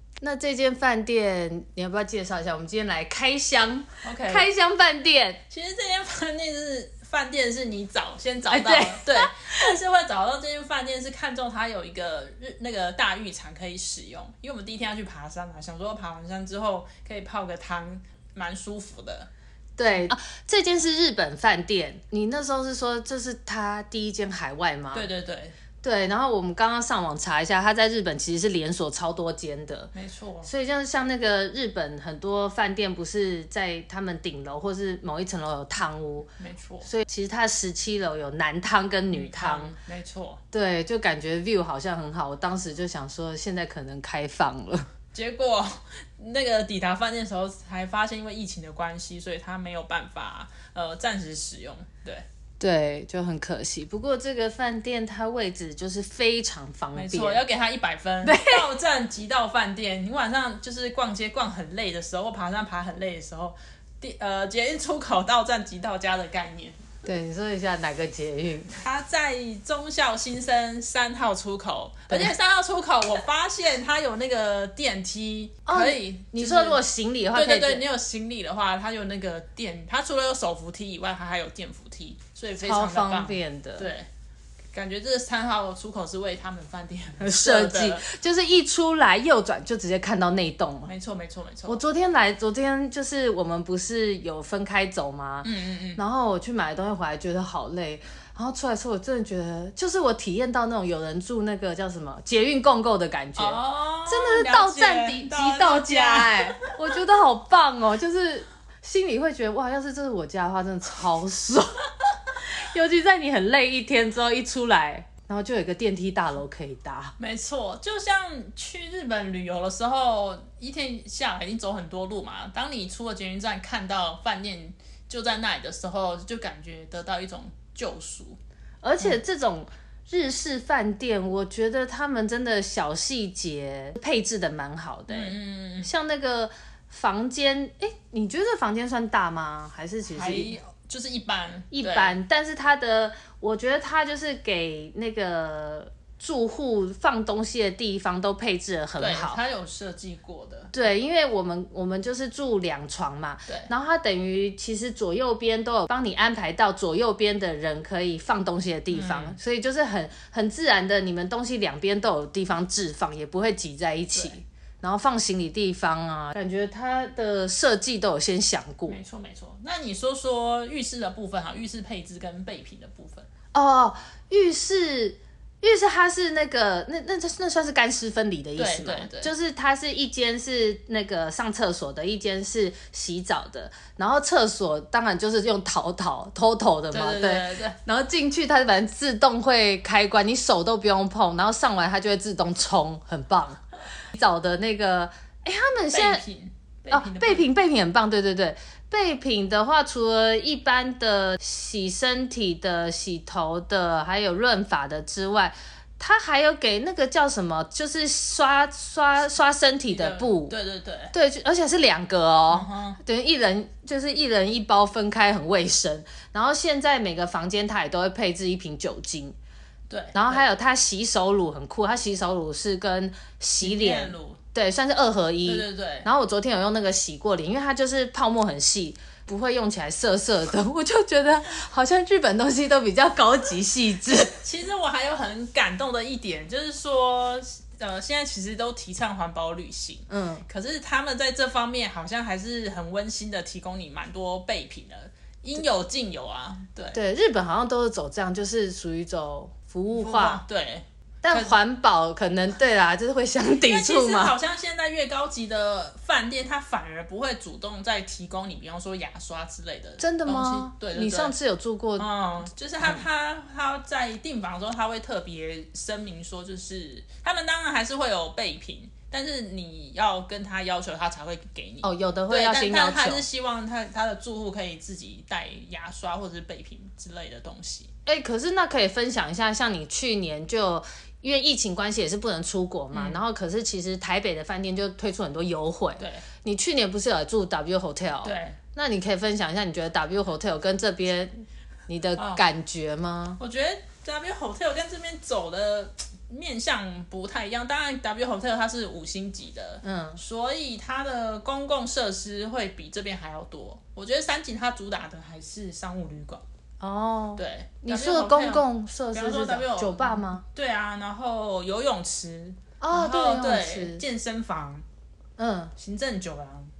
那这间饭店你要不要介绍一下？我们今天来开箱， OK，开箱饭店。其实这间饭店是饭店是你找先找哎到、对对，但是会找到这间饭店是看中它有一个日那个大浴场可以使用，因为我们第一天要去爬山嘛，想说爬完山之后可以泡个汤，蛮舒服的。对啊，这间是日本饭店。你那时候是说这是他第一间海外吗？对对对，对。然后我们刚刚上网查一下，他在日本其实是连锁超多间的。没错。所以就是像那个日本很多饭店，不是在他们顶楼或是某一层楼有汤屋，没错，所以其实它十七楼有男汤跟女汤。没错。对，就感觉 view 好像很好，我当时就想说，现在可能开放了。结果那个抵达饭店的时候，才发现因为疫情的关系，所以它没有办法呃暂时使用。对，对，就很可惜。不过这个饭店它位置就是非常方没错，便，要给他一百分。到站即到饭店，你晚上就是逛街逛很累的时候，或爬山爬很累的时候，第呃捷运出口到站即到家的概念。对，你说一下哪个捷运？它在忠孝新生三号出口，而且三号出口我发现它有那个电梯，哦可以。你就是说如果行李的话，对对可以对，你有行李的话，它有那个电，它除了有手扶梯以外，它还有电扶梯，所以非常超的方棒。便的。对，感觉这三号出口是为他们饭店而设设计的就是一出来右转就直接看到那栋了。没错没错没错我。昨天来，昨天就是我们不是有分开走吗？嗯嗯嗯，然后我去买东西回来，觉得好累。然后出来之后，我真的觉得，就是我体验到那种有人住那个叫什么捷运共购的感觉，哦，真的是到站即底即到家、哎、我觉得好棒哦，就是心里会觉得哇，要是这是我家的话，真的超爽。 尤其在你很累一天之后一出来，然后就有一个电梯大楼可以搭。没错，就像去日本旅游的时候，一天下来你走很多路嘛。当你出了捷运站，看到饭店就在那里的时候，就感觉得到一种救赎。而嗯且这种日式饭店，我觉得他们真的小细节配置的蛮好的、欸嗯，像那个房间，哎、你觉得房间算大吗？还是其还实一就是一般一对般？但是它的，我觉得它就是给那个住户放东西的地方都配置的很对，好。它有设计过的，对，因为我们我们就是住两床嘛，对然后它等于其实左右边都有帮你安排到左右边的人可以放东西的地方，嗯所以就是很很自然的，你们东西两边都有地方置放，也不会挤在一起。然后放行李地方啊，感觉它的设计都有先想过没错没错。那你说说浴室的部分哈，浴室配置跟备品的部分，哦。浴室，浴室它是那个那那那那算是干湿分离的意思吗？对对对就是它是一间是那个上厕所的，一间是洗澡的，然后厕所当然就是用淘淘偷偷的对嘛，对对对，然后进去它反正自动会开关，你手都不用碰，然后上完它就会自动冲，很棒。找的那个，哎、他们现在备品备哦品的部分备品备品很棒，对对对。备品的话，除了一般的洗身体的、洗头的，还有润发的之外，它还有给那个叫什么，就是刷刷刷身体的布，对对对，对，就而且是两个哦。嗯哼，等于一人就是一人一包分开，很卫生。然后现在每个房间它也都会配置一瓶酒精，对，然后还有它洗手乳很酷，它洗手乳是跟洗脸面乳，对算是二合一。对对对，然后我昨天有用那个洗过脸，因为它就是泡沫很细，不会用起来涩涩的， 我就觉得好像日本东西都比较高级细 致。其实我还有很感动的一点，就是说，呃，现在其实都提倡环保旅行，嗯，可是他们在这方面好像还是很温馨的，提供你蛮多备品的，应有尽有啊。对，对，日本好像都是走这样，就是属于走服务化，对，但环保可能对啦，就是会相抵但哎其触实嘛。好像现在越高级的饭店，它反而不会主动再提供你，比方说牙刷之类的东西。真的吗？对对对。你上次有住过？嗯，就是他他他在订房的时候，他会特别声明说，就是他们当然还是会有备品，但是你要跟他要求，他才会给你。哦，有的会对，要但先要但他求还。是希望他他的住户可以自己带牙刷或者是备品之类的东西。哎、可是那可以分享一下，像你去年就因为疫情关系也是不能出国嘛，然后可是其实台北的饭店就推出很多优惠。嗯对你去年不是有住 W Hotel？对，那你可以分享一下，你觉得 W Hotel 跟这边你的哦感觉吗？我觉得 W Hotel 跟这边走的面向不太一样，当然 W Hotel 它是五星级的，嗯，所以它的公共设施会比这边还要多。我觉得三井它主打的还是商务旅馆，哦，对。你 W 说的 Hotel 公共设比施方说是什 W- 么酒吧吗？对啊，然后游泳池，哦，然后对，游泳对池，健身房、嗯，行政酒廊。